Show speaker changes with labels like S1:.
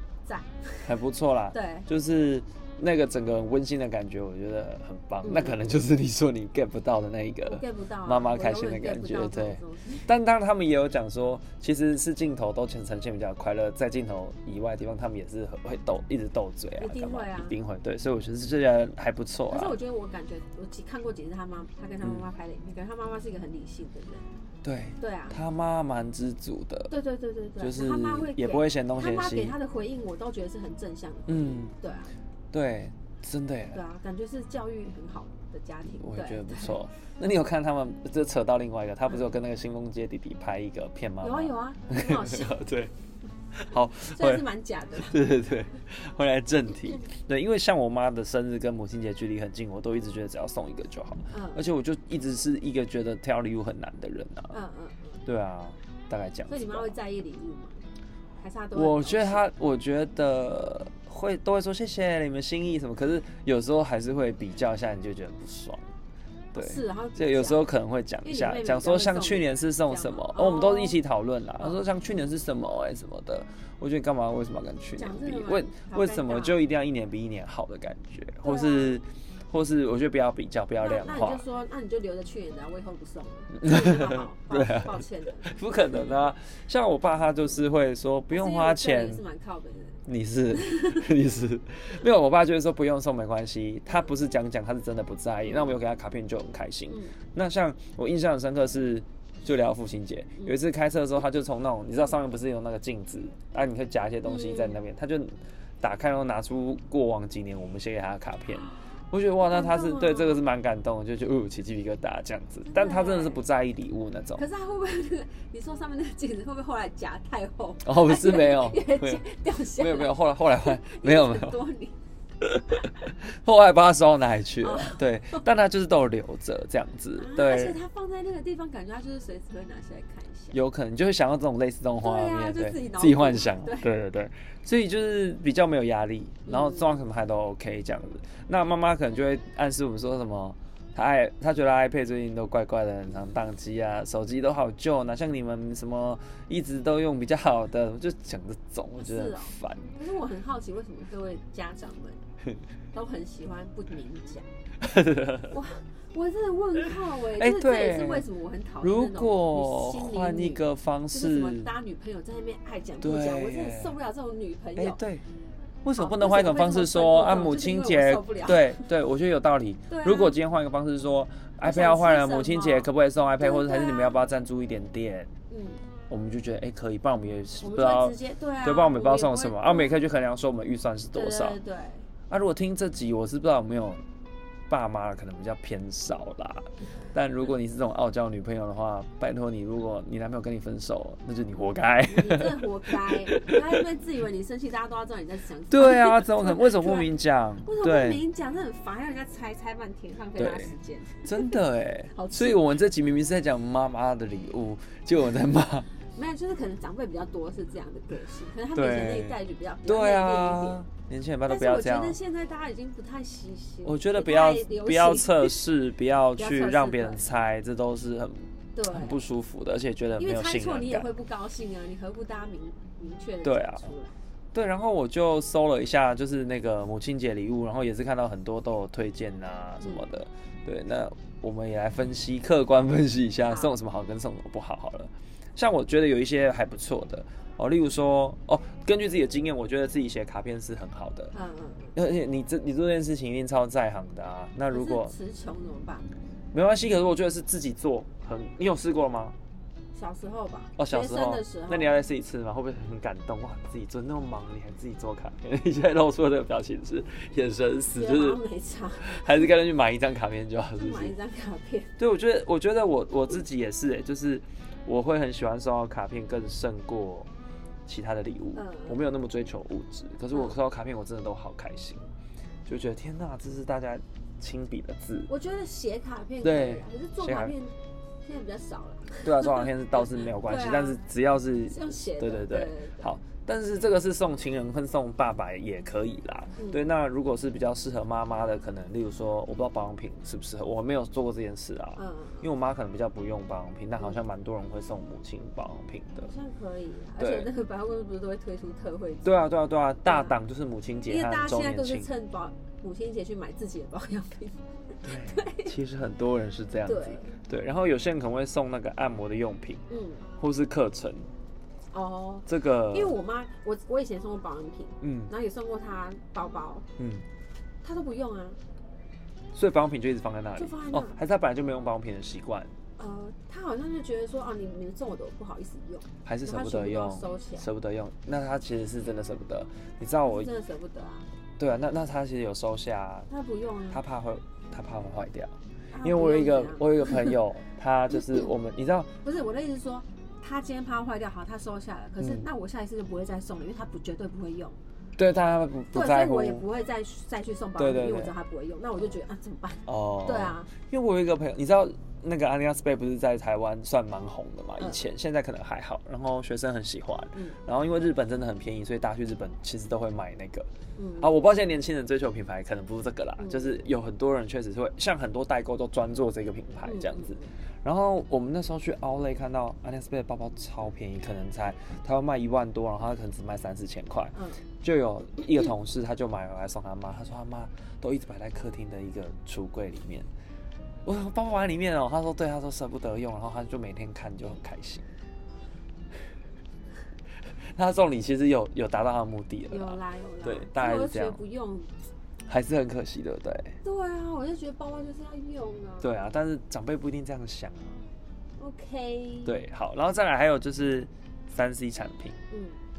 S1: 赞，
S2: 还不错啦，
S1: 对，
S2: 就是那个整个温馨的感觉，我觉得很棒。
S1: 嗯
S2: 那可能就是你说你 get 不到的那一
S1: 我
S2: 个，
S1: get 不到啊
S2: 呃妈妈
S1: 我
S2: 开
S1: 永
S2: 心的
S1: 远 get
S2: 感
S1: 不
S2: 觉
S1: 到这
S2: 对
S1: 种东西
S2: 但当然他们也有讲说，其实是镜头都呈呈现比较快乐，在镜头以外的地方，他们也是很会斗，一直斗嘴啊，
S1: 一定
S2: 干嘛
S1: 会啊
S2: 一定会，对，所以我觉得这家还不错
S1: 可是
S2: 啊
S1: 我，觉得我感觉我只看过几次他妈，他跟他妈妈拍的影片，感觉他妈妈是一个很理性的人。
S2: 对，
S1: 对啊，
S2: 他妈蛮知足的，
S1: 对对对对对，
S2: 就是
S1: 他妈会
S2: 也
S1: 给
S2: 不会嫌东
S1: 他
S2: 嫌
S1: 妈给
S2: 西
S1: 他，的回应，我都觉得是很正向的。
S2: 嗯，
S1: 对啊，
S2: 对，真的耶。
S1: 对啊，感觉是教育很好的家庭。
S2: 我也
S1: 对
S2: 觉得不
S1: 对
S2: 错。那你有看他们？这扯到另外一个，他不是有跟那个新风街弟弟拍一个骗妈妈？
S1: 有啊有
S2: 啊，
S1: 啊，很好笑，
S2: 对。好，
S1: 虽
S2: 回
S1: 然是蛮假的啦。
S2: 对对对，回来正题。对，因为像我妈的生日跟母亲节距离很近，我都一直觉得只要送一个就好。
S1: 嗯
S2: 而且我就一直是一个觉得挑礼物很难的人啊。
S1: 嗯嗯，
S2: 对啊，大概这样
S1: 所以
S2: 子
S1: 你
S2: 吧
S1: 妈会在意礼物吗？还是她都会哦
S2: 我觉得他，我觉得会都会说谢谢你们心意什么，可是有时候还是会比较一下，你就觉得不爽。对，
S1: 是，然后
S2: 就有时候可能会讲一
S1: 因
S2: 下
S1: 为你妹，妹
S2: 讲说
S1: 比较会
S2: 像去年是送什么，
S1: 送礼这样吗
S2: 哦，我们都是
S1: 哦
S2: 一起讨论啦。
S1: 哦
S2: 他说像去年是什么哎、什么的，我觉得干嘛为什么要跟去年
S1: 讲这个
S2: 比？
S1: 蛮
S2: 为
S1: 好
S2: 为
S1: 尴
S2: 什么
S1: 尬
S2: 就一定要一年比一年好的感觉，或
S1: 对啊
S2: 是或是我觉得不要比较，不要量
S1: 那那
S2: 化
S1: 你就，说，那你就留着去年的啊，我以后 不送了。那好
S2: 对啊
S1: 抱抱歉的，
S2: 不可能啊。像我爸他就是会说 不
S1: 不
S2: 用花钱
S1: 也，是蛮靠北的。
S2: 你是 你是，没有，我爸就是说不用送没关系，他不是讲讲，他是真的不在意。那我有给他卡片就很开心。
S1: 嗯
S2: 那像我印象很深刻是，就聊父亲节，有一次开车的时候，他就从那种你知道上面不是有那个镜子，啊，你可以夹一些东西在那
S1: 嗯
S2: 边，他就打开然后拿出过往几年我们写给他的卡片。我觉得哇，那他是
S1: 啊感动哦
S2: 对这个是蛮感动的，就觉得哦起鸡皮疙瘩这样子
S1: 真的。
S2: 但他真的
S1: 耶
S2: 是不在意礼物那种
S1: 可。是他会不会那个？你说上面那个镜子会不会后来夹太厚？，
S2: 哦，是没有
S1: 越
S2: 没有
S1: 夹掉下来？
S2: 没有没有，后来后来后来 没有没有
S1: 很。多年。
S2: 后来不知道收到哪里去了， 对，但他就是都有留着这样子
S1: 哦啊，而且
S2: 对，
S1: 他放在那个地方，感觉他就是随时会拿下来看一下。
S2: 有可能就会想到这种类似这种画
S1: 对啊
S2: 面，
S1: 就自
S2: 对，
S1: 己脑补
S2: 自己幻想，
S1: 对
S2: 对对对，所以就是比较没有压力，然后
S1: 嗯
S2: 状况什么还都 OK 这样子。那妈妈可能就会暗示我们说什么。她爱，她觉得 iPad 最近都怪怪的，很常宕机啊，手机都好旧，哪像你们什么一直都用比较好的，就讲这种，我觉得很
S1: 是哦
S2: 烦。
S1: 可是我很好奇，为什么各位家长们都很喜欢不明讲？哇，我真的问号哎、
S2: 哎
S1: 就是这也
S2: 对
S1: 是为什么我很讨厌
S2: 如
S1: 那
S2: 果
S1: 种心灵
S2: 换一
S1: 女
S2: 个方
S1: 就是什
S2: 式，
S1: 么搭女朋友在那边爱讲不讲，我真的受不了这种女朋
S2: 哎、
S1: 友。
S2: 对，为什么
S1: 好
S2: 不
S1: 为
S2: 能
S1: 什
S2: 换一
S1: 么
S2: 种方
S1: 会这么
S2: 式
S1: 尊
S2: 说
S1: 重
S2: 啊？
S1: 就
S2: 母
S1: 是因
S2: 亲
S1: 为我
S2: 节
S1: 受不了，
S2: 对对，我觉得有道理。
S1: 对啊
S2: 如果今天换一个方式说，iPad 要
S1: 吃
S2: 换了，
S1: 什
S2: 母亲
S1: 么
S2: 节可不可以送 iPad，
S1: 对
S2: 或者还是你们
S1: 对啊
S2: 要不要赞助一点点？
S1: 嗯，
S2: 我们就觉得哎、可以，不然我们也是
S1: 我
S2: 不知
S1: 们就会
S2: 道
S1: 直。接对啊，
S2: 对，不然我们也不知道
S1: 也
S2: 送
S1: 会
S2: 什么，啊，我们也可以去衡量说我们预算是多少
S1: 对。对对
S2: 啊，如果听这集，我是不知道有没有爸妈可能比较偏少啦。但如果你是这种傲娇女朋友的话，拜托你，如果你男朋友跟你分手，那就你活该。
S1: 对你真的活该，他因为自以为你生气，大家都要知道你在想什么。
S2: 对啊，怎么可能？为什么不明讲
S1: 为什？么不
S2: 对，
S1: 明讲？这很烦，让人家猜猜半天，浪费大家
S2: 对
S1: 时间。
S2: 真的哎
S1: 好。气
S2: 所以我们这集明明是在讲妈妈的礼物，结果我 在骂。
S1: 没有，就是可能长辈比较多是这样的个性，可能他们以前那
S2: 对
S1: 一代就比较比较内
S2: 对
S1: 敛一点
S2: 啊。，年轻人吧都
S1: 但
S2: 不
S1: 是
S2: 要
S1: 我
S2: 这
S1: 觉
S2: 样。
S1: 得现在大家已经不太喜新，
S2: 我觉得不
S1: 不
S2: 要
S1: 太流
S2: 不要
S1: 行
S2: 测试，不要
S1: 不要
S2: 去
S1: 测试
S2: 让别人
S1: 对
S2: 猜，这都是很
S1: 对，
S2: 很不舒服的，而且觉得
S1: 因
S2: 没
S1: 为
S2: 有
S1: 猜
S2: 信
S1: 错你
S2: 任
S1: 也
S2: 感
S1: 会。不高兴啊，你何不大家明明确的
S2: 对啊
S1: 出来？
S2: 对，然后我就搜了一下，就是那个母亲节礼物，然后也是看到很多都有推荐啊什么的。对，那我们也来分析，客观分析一下
S1: 嗯好
S2: 送什么好跟送什么不好好了。像我觉得有一些还不错的哦，例如说哦，根据自己的经验，我觉得自己写卡片是很好的，
S1: 嗯嗯，嗯
S2: 而且你这你做这件事情一定超在行的啊。那如果
S1: 可是词穷怎么办？
S2: 没关系，可是我觉得是自己做很，你有试过吗？
S1: 小时候吧，
S2: 哦，小
S1: 学
S2: 时
S1: 生
S2: 候
S1: 的时候，
S2: 那你要再试一次吗？会不会很感动？哇，自己做那么忙，你还自己做卡片？ 你现在露出的表情是眼神死，
S1: 觉
S2: 就
S1: 得
S2: 是
S1: 好像没差，
S2: 还是干脆去买一张卡片就好，是
S1: 就
S2: 不
S1: 买
S2: 是
S1: 一？张卡片，
S2: 对，我觉得，我觉得我我自己也是、欸，就是我会很喜欢收到卡片，更胜过其他的礼物。
S1: 嗯
S2: 我没有那么追求物质，可是我
S1: 嗯
S2: 收到卡片，我真的都好开心，就觉得天哪，这是大家亲笔的 字。
S1: 我觉得写卡片可
S2: 对
S1: 以啊，可是做
S2: 写
S1: 卡
S2: 卡
S1: 片现在比较少了，
S2: 对啊，收卡片是倒是没有关系，
S1: 对啊
S2: 但是只要是
S1: 是用写的，
S2: 对对
S1: 对
S2: 对，好，但是这个是送情人跟送爸爸也可以啦。
S1: 嗯
S2: 对，那如果是比较适合妈妈的，可能例如说，我不知道保养品适不适合，我没有做过这件事啊。
S1: 嗯，
S2: 因为我妈可能比较不用保养品，但好像蛮多人会送母亲保养品的
S1: 好。像可以啊，而
S2: 对
S1: 且那个百货公司不是都会推出特惠
S2: 对啊，对啊，对啊，大档就是母亲节
S1: 嗯因为大
S2: 和
S1: 家现
S2: 周
S1: 在
S2: 年
S1: 都是
S2: 庆。
S1: 趁保母亲节去买自己的保养品，
S2: 对，其实很多人是这样子。
S1: 对，
S2: 对，然后有些人可能会送那个按摩的用品，
S1: 嗯，
S2: 或是课程。
S1: 哦，
S2: 这个，
S1: 因为我妈，我我以前送过保养品，
S2: 嗯
S1: 然后也送过她包包，
S2: 嗯，
S1: 她都不用啊，
S2: 所以保养品就一直放在那里。
S1: 就放在那
S2: 哦，还是他本来就没有保养品的习惯，
S1: 呃，她好像就觉得说，哦，你你们送我的我不好意思用，
S2: 还是舍不得
S1: 然后
S2: 用
S1: 他全部都收起，来
S2: 舍不得用。那他其实是真的舍不得。你知道哦我
S1: 真的舍不得啊，
S2: 对啊，那那他其实有收下，
S1: 她不用啊，
S2: 他怕会他怕会坏掉。
S1: 她
S2: 因为我有一
S1: 不用
S2: 个
S1: 这样
S2: 我有一个朋友，他就是我们，你知道，
S1: 不是我的意思是说。她今天怕坏掉，好，她收下了。可是、
S2: 嗯
S1: 那我下一次就不会再送了，因为她不绝对不会用，
S2: 对他不不
S1: 对，所
S2: 在
S1: 以
S2: 乎
S1: 我也不会再再去送保
S2: 对
S1: 养
S2: 对
S1: 品，因为我
S2: 对
S1: 知道她不会用。那我就觉得啊，怎么办？
S2: 哦。
S1: 对，啊，
S2: 因为我有一个朋友，你知道那个 Alina Spay 不是在台湾算蛮红的嘛？
S1: 嗯
S2: 以前现在可能还好，然后学生很喜欢，
S1: 嗯
S2: 然后因为日本真的很便宜，所以大家去日本其实都会买那个。
S1: 嗯，
S2: 啊，我不知道现在年轻人追求品牌可能不是这个啦，
S1: 嗯
S2: 就是有很多人确实是会，像很多代购都专做这个品牌
S1: 嗯
S2: 这样子。然后我们那时候去 Outlet 看到 a n i s b a y 的包包超便宜，可能才它要卖一万多，然后它可能只卖三四千块。
S1: 嗯，
S2: 就有一个同事他就买回来送他妈，他说他妈都一直摆在客厅的一个橱柜里面。我说包包摆在里面哦，他说对，他说舍不得用，然后他就每天看就很开心。他送礼其实有有达到他的目的了
S1: 有
S2: 啦，
S1: 啦有啦，
S2: 对大概
S1: 所以我
S2: 是这
S1: 就觉得
S2: 样
S1: 不用，
S2: 还是很可惜，对不对？
S1: 对啊，我就觉得包包就是要用啊。
S2: 对啊，但是长辈不一定这样想啊。
S1: ，OK，，
S2: 对，好，然后再来还有就是三 C 产品，
S1: 嗯，